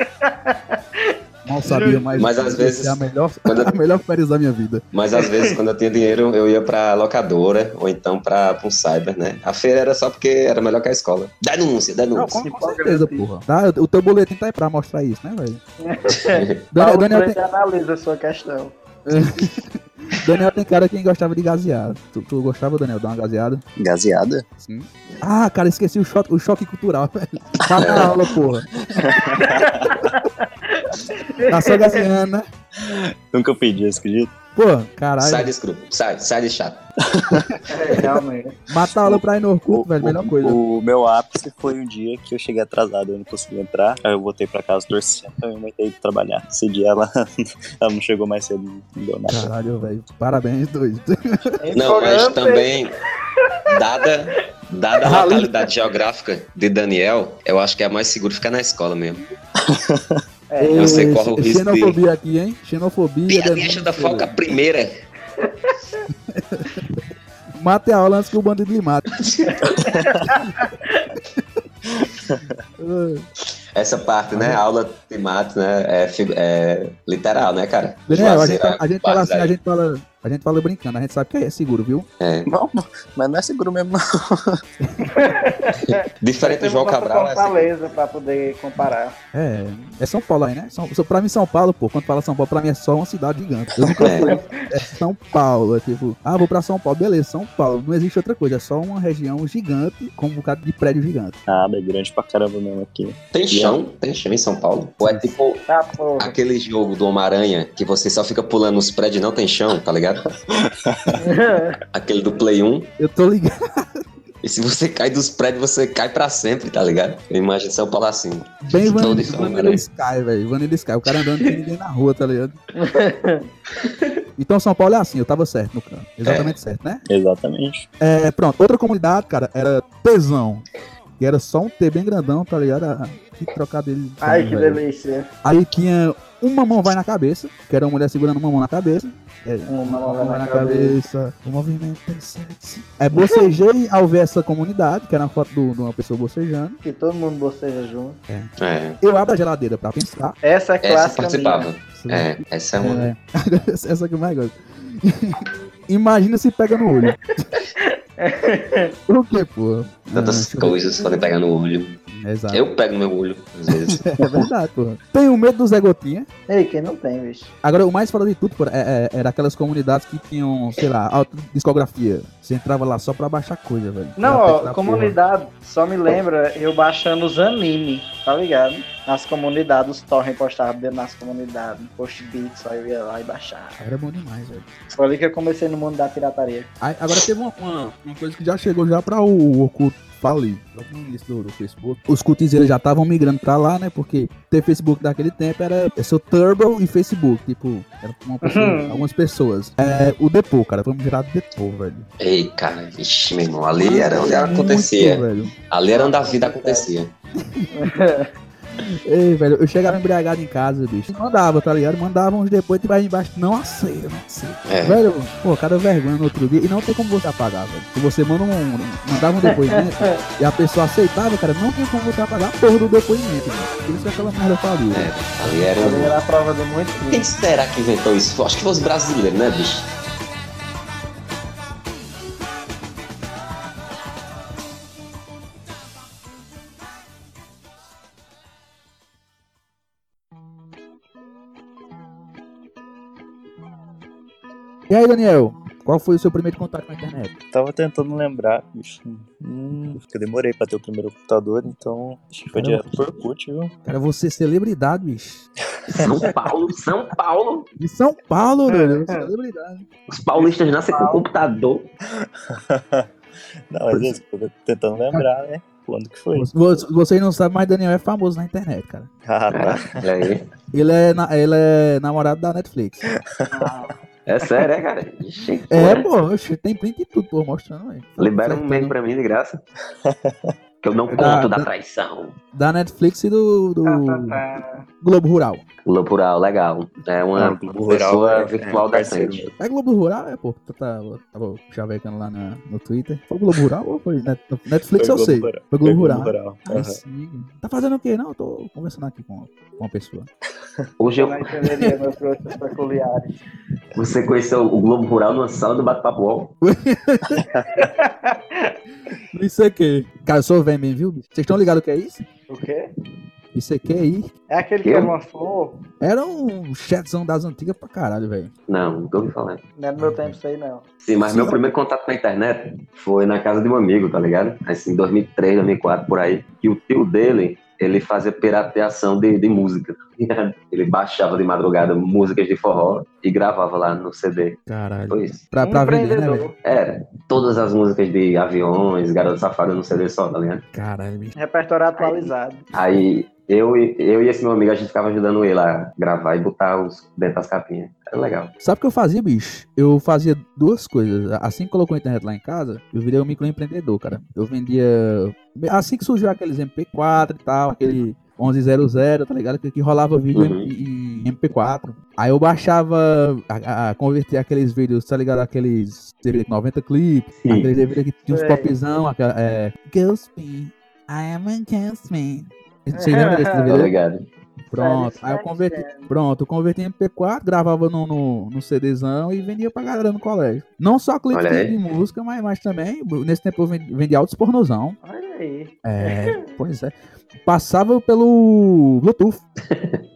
Mal sabia, mas, Mas às essa vezes- é a melhor, quando eu- a melhor férias da minha vida. Mas às vezes, quando eu tinha dinheiro, eu ia pra locadora ou então pra, pra um cyber, né? A feira era só porque era melhor que a escola. Denúncia, Não, denúncia. com, com certeza, porra. Tá, o teu boletim tá aí pra mostrar isso, né, velho? Daniel, Paulo Daniel, Freire analisa a sua questão. tem, Daniel tem cara que gostava de gaseada. Tu, tu gostava, Daniel, de uma gaseada? Gaseada? Sim. Ah, cara, esqueci o choque, o choque cultural, velho. Tá É. na aula, porra. Tá só gaseando, né? Nunca eu pedi, você acredita? Pô, caralho. Sai desse grupo, sai, sai de chato. É, realmente. Mata a aula pra ir no Orkut, velho. Melhor coisa. O meu ápice foi um dia que eu cheguei atrasado, eu não consegui entrar. Aí eu voltei pra casa torcendo pra minha mãe ter ido trabalhar. Esse dia ela, ela não chegou mais cedo, não deu nada. Caralho, velho. Parabéns, doido. Não, mas Empolgante. também, dada, dada a Rali. localidade geográfica de Daniel, eu acho que é mais seguro ficar na escola mesmo. É, Eu sei Ei, qual o risco de- Xenofobia aqui, hein? Xenofobia. Piadinha denúncia. da foca primeira. Mate a aula antes que o bandido lhe mate. Essa parte, né? Aula de mato, né? É, figu- é literal, né, cara? Daniel, a gente, Juazeiro, a gente fala assim, a barbaridade. gente fala, a gente fala brincando, a gente sabe que é seguro, viu? É. Não, mas não é seguro mesmo, não. Diferente do temos João nossa Cabral, é assim. Fortaleza pra poder comparar. É, é São Paulo aí, né? São, so- pra mim, São Paulo, pô, quando fala São Paulo, pra mim é só uma cidade gigante. Eu nunca É. fui. É São Paulo, é tipo, ah, vou pra São Paulo, beleza, São Paulo. Não existe outra coisa, é só uma região gigante com um bocado de prédio gigante. Nada, é grande pra caramba mesmo aqui. Tem chão, tem chão em São Paulo. Ou é tipo Tá, porra. aquele jogo do Homem-Aranha que você só fica pulando os prédios e não tem chão, tá ligado? Aquele do Play 1. Eu tô ligado. E se você cai dos prédios, você cai pra sempre, tá ligado? Eu imagino São Paulo assim. Bem Van- Todo São Vanilla Paulo. Sky, velho. Vanilla Sky, o cara andando tem ninguém na rua, tá ligado? Então São Paulo é assim, eu tava certo no canto. Exatamente certo, né? Exatamente. É, pronto. Outra comunidade, cara, era Tesão. E era só um T bem grandão, tá ligado? Ah, Que trocadilho. Ai, sabe, que velho? delícia. Aí tinha um mamão vai na cabeça, que era uma mulher segurando uma mão na cabeça. É, Um uma mamão mão vai na na cabeça. O movimento é sexy. É, bocejei ao ver essa comunidade, que era uma foto do- de uma pessoa bocejando. Que todo mundo boceja junto. É. eu abro a geladeira pra pensar. Essa Essa é eu clássica minha. participava. É, essa é uma. É. Essa que eu mais gosto. Imagina se pega no olho. o que, pô? Tantas Ah, coisas podem pegar no olho. Exato. Eu pego no meu olho, às vezes. É verdade, porra. Tenho medo do Zé Gotinha. Ei, quem não tem, bicho? Agora, o mais fora de tudo, porra, é- é- era aquelas comunidades que tinham, sei lá, alta discografia. Você entrava lá só pra baixar coisa, velho. Não, Era ó, apertar, comunidade só me lembra eu baixando os anime, tá ligado? Nas comunidades, os torrent postavam dentro nas comunidades, post beats, só eu ia lá e baixava. porra. Era bom demais, velho. Foi ali que eu comecei no mundo da pirataria. Aí, agora teve uma, uma, uma coisa que já chegou já pra o Oculto. Falei, logo no início do, do Facebook. Os cutizeiros já estavam migrando pra lá, né? Porque ter Facebook daquele tempo era é seu Turbo e Facebook. Tipo, era uma pessoa- Uhum. algumas pessoas. É, o Depô, cara. Vamos gerar Depô, velho. Ei, cara, vixi, meu irmão. Ali era onde acontecia. Muito, velho. Ali era onde a vida acontecia. Ei, velho, eu chegava embriagado em casa, bicho. Mandava, tá ligado? Mandava uns depois e vai embaixo. Não aceito, não aceito. É. Velho, pô, cada vergonha no outro dia. E não tem como você apagar, velho. Se você manda um, um- mandava um depoimento e a pessoa aceitava, cara, não tem como você apagar a porra do depoimento, velho. Por isso que aquela merda faliu. É. Ali era. Ali era a prova de muito Quem será que inventou isso? Acho que foi os brasileiros, né, bicho? E aí, Daniel, qual foi o seu primeiro contato com a internet? Tava tentando lembrar, bicho. Hum, eu demorei pra ter o primeiro computador, então acho que foi Caramba. direto pro Orkut, viu? Cara, você é celebridade, bicho. São Paulo, São Paulo. De São Paulo, velho. você é Celebridade. Os paulistas nascem com computador. Não, às vezes eu tô tentando lembrar, né? Quando que foi? Você- Vocês não sabem, mas Daniel é famoso na internet, cara. Ah, tá. É. Olha aí. Ele é, na- ele é namorado da Netflix. Ah, tá, É sério, é, cara? Ixi, É, pô. um pô, oxe, tem print e tudo, pô, mostrando aí. Libera um meme pra mim de graça. Que eu não Da- conto Ah, da, da- traição. Da Netflix e do, do Tá, tá, tá. Globo Rural. Globo Rural, legal. É uma Ah, o Globo Rural pessoa é- é virtual um parceiro. decente. É Globo Rural? É, pô. Tá, tá, tava chavecando lá na- no Twitter. Foi Globo Rural ou foi Net- Netflix? Foi eu sei. Globo Rural. Foi Globo Rural. Rural. Ah, sim. Tá fazendo o quê? Não, eu tô conversando aqui com, com uma pessoa. Hoje Eu eu, não entenderia meus gostos peculiares. você conheceu o Globo Rural numa sala do Bate-Papo UOL. Isso aqui. Cara, eu sou Vemen, viu? bicho? Vocês estão ligados o que é isso? O quê? Isso aqui aí. É aquele que Eu? era uma flor? Era um chatzão das antigas pra caralho, velho. Não, nunca ouvi falar. Não é do meu tempo isso aí, não. Sim, mas Sim. meu primeiro contato com a internet foi na casa de um amigo, tá ligado? Assim, 2003, 2004, por aí. E o tio dele, ele fazia pirateação de, de música. tá ligado? Ele baixava de madrugada músicas de forró e gravava lá no CD. Caralho. Foi isso. Pra, pra vender, né, Um Empreendedor. velho? Era, É, todas as músicas de aviões, Garoto Safado no CD só, tá ligado? Caralho, bicho. Repertório atualizado. Aí eu, e- eu e esse meu amigo, a gente ficava ajudando ele a gravar e botar os dentro das capinhas. Era legal. Sabe o que eu fazia, bicho? Eu fazia duas coisas. Assim que colocou a internet lá em casa, eu virei um microempreendedor, cara. Eu vendia. Assim que surgiu aqueles MP4 e tal, aquele 1100, tá ligado? Que, que rolava vídeo Uhum. em, em MP4. Aí eu baixava, a, a- convertia aqueles vídeos, tá ligado? Aqueles DVD com 90 clipes, Sim. aqueles DVD que tinha uns Sei. popzão, aquela. É, Ghost Man, I am a Ghost Man. Vocês lembram desse Tá DVD? ligado? Pronto, aí eu Sério, converti, sério. pronto, eu converti em MP4, gravava no, no, no CDzão e vendia pra galera no colégio. Não só clipe Olha aí. de música, mas, mas também, nesse tempo eu vendi, vendi altos pornozão. Olha aí. É, pois é. Passava pelo Bluetooth.